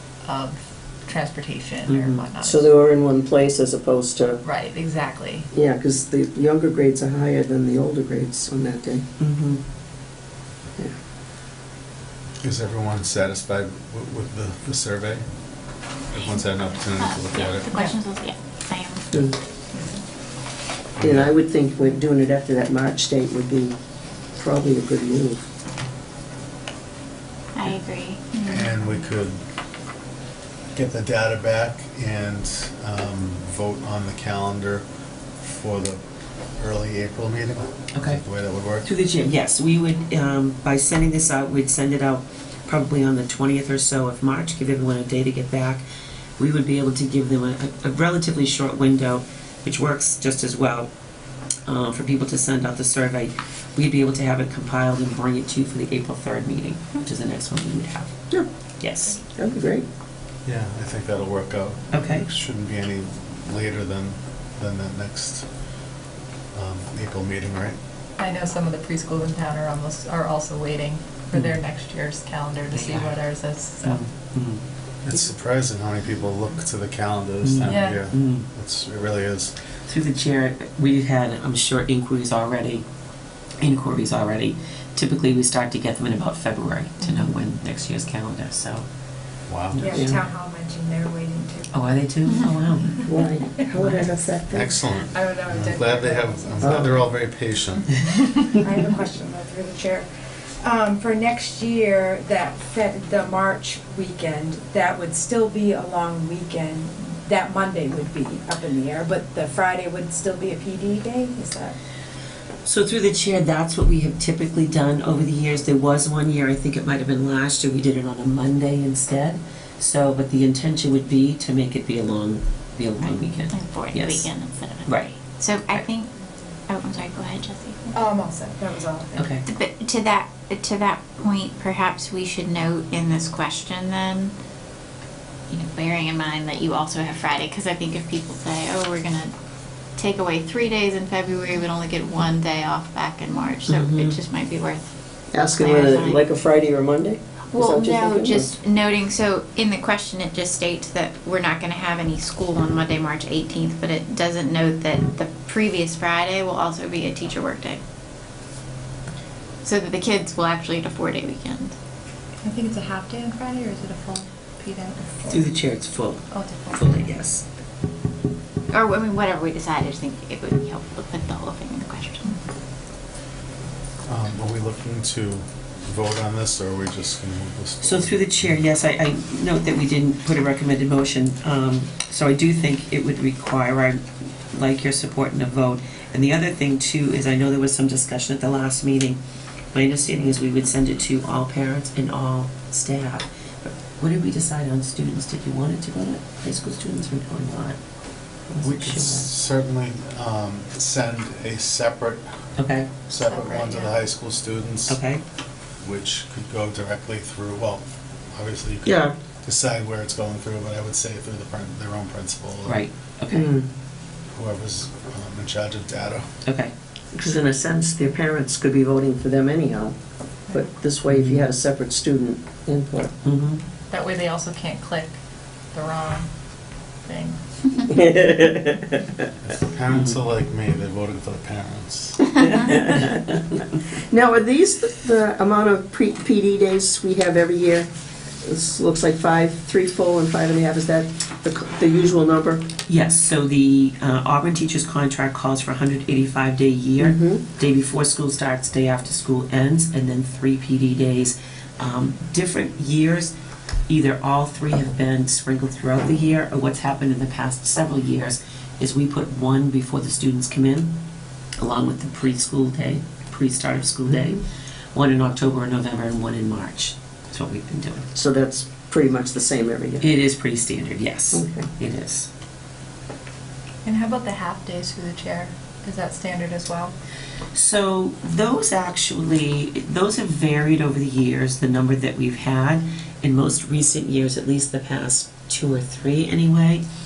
of transportation or Mm-hmm. Mhm. whatnot. So they were in one place as opposed to, Right, exactly. Yeah, because the younger grades are higher than the older grades on that day. Mhm. Is everyone satisfied wi- with the, the survey? Everyone's had an opportunity to look Yeah, at The it? questions was, yeah, I am. And I would think we're doing it after that March date would be probably a good move. I agree. And we could get the data back and um, vote on the calendar for the early April meeting? Is that Okay. The way that would work? Through the chair, yes, we would, um, by sending this out, we'd send it out probably on the 20th or so of March, give everyone a day to get back. We would be able to give them a a relatively short window, which works just as well, uh, for people to send out the survey. We'd be able to have it compiled and bring it to you for the April 3rd meeting, which is the next one we would have. Sure. Yes. That'd be great. Yeah, I think that'll work out. Okay. It Shouldn't be any later than, than that next um, April meeting, right? I know some of the preschools in town are almost, are also waiting for their next year's calendar to see what ours is, so. Mm-hmm. It's surprising how many people look to the calendar this time Yeah. of year. Mm. It's, it really is. Through the chair, we've had, I'm sure, inquiries already, inquiries already. Typically, we start to get them in about February to know when next year's calendar, so. Wow. Yeah, the town hall mentioned they're waiting to. Oh, are they too? Mm-hmm. Oh, wow. Why? How would I affect that? Excellent. I don't know, it I'm did- glad they have, I'm glad they're all very patient. I have a question though, through the chair. Um, for next year, that Fed, the March weekend, that would still be a long weekend. That Monday would be up in the air, but the Friday would still be a PD day, is that? So through the chair, that's what we have typically done over the years. There was one year, I think it might have been last year, we did it on a Monday instead. So, but the intention would be to make it be a long, be a long weekend. Mm-hmm. Like fourth Yes. weekend instead of a Right. three. So I think, oh, I'm sorry, go ahead, Jesse. Um, also, that was all. Okay. But to that, to that point, perhaps we should note in this question then, you know, bearing in mind that you also have Friday, because I think if people say, oh, we're gonna take away three days in February, we'd only get one day off back in March, so it Mhm. just might be worth. Asking whether, clarifying. like a Friday or Monday? Well, what you're no, thinking, or- just noting, so in the question, it just states that we're not gonna have any school on Monday, March eighteenth, but it doesn't note that the previous Friday will also be a teacher workday. So that the kids will actually get a four-day weekend. I think it's a half day on Friday, or is it a full P day? Through the chair, it's full, Oh, it's a full. fully, yes. Or, I mean, whatever we decide, I just think it would be helpful to put the whole thing in the question. Um, Are we looking to vote on this, or are we just going to move this? So through the chair, yes, I, I note that we didn't put a recommended motion, um, so I do think it would require, I'd like your support in a vote. And the other thing too is I know there was some discussion at the last meeting. My understanding is we would send it to all parents and all staff. But What did we decide on students? Did you want it to go to high school students or or not? I We wasn't could sure. certainly um, send a separate, Okay, separate one to the Separate, yeah. high school students, okay. which could go directly through, well, obviously you Yeah. could decide where it's going through, but I would say through the, prin- their own principal. or Right, okay, Mm. Whoever's um, in charge of data. okay. Because in a sense, their parents could be voting for them anyhow. But this way, if you had a separate student input. Mm-hmm. That way they also can't click the wrong thing. Mm-hmm. Uh, If the parents are like me, they voted for the parents. Now, are these the- the amount of pre- PD days we have every year? This looks like five, three full and five and a half, is that the c- the usual number? Yes, so the uh, Auburn teacher's contract calls for 185 day a year, Mhm. day before school starts, day after school ends, and then three PD days. Um, Different years, either all three have been sprinkled throughout the year, or what's happened in the past several years is we put one before the students come in, along with the preschool day, pre-start of school day, one in October and November, and one in March. That's what we've been doing. So that's pretty much the same every year. It is pretty standard, yes, Okay. it is. And how about the half days through the chair? Is that standard as well? So those actually, those have varied over the years, the number that we've had. In most recent years, at least the past two or three anyway,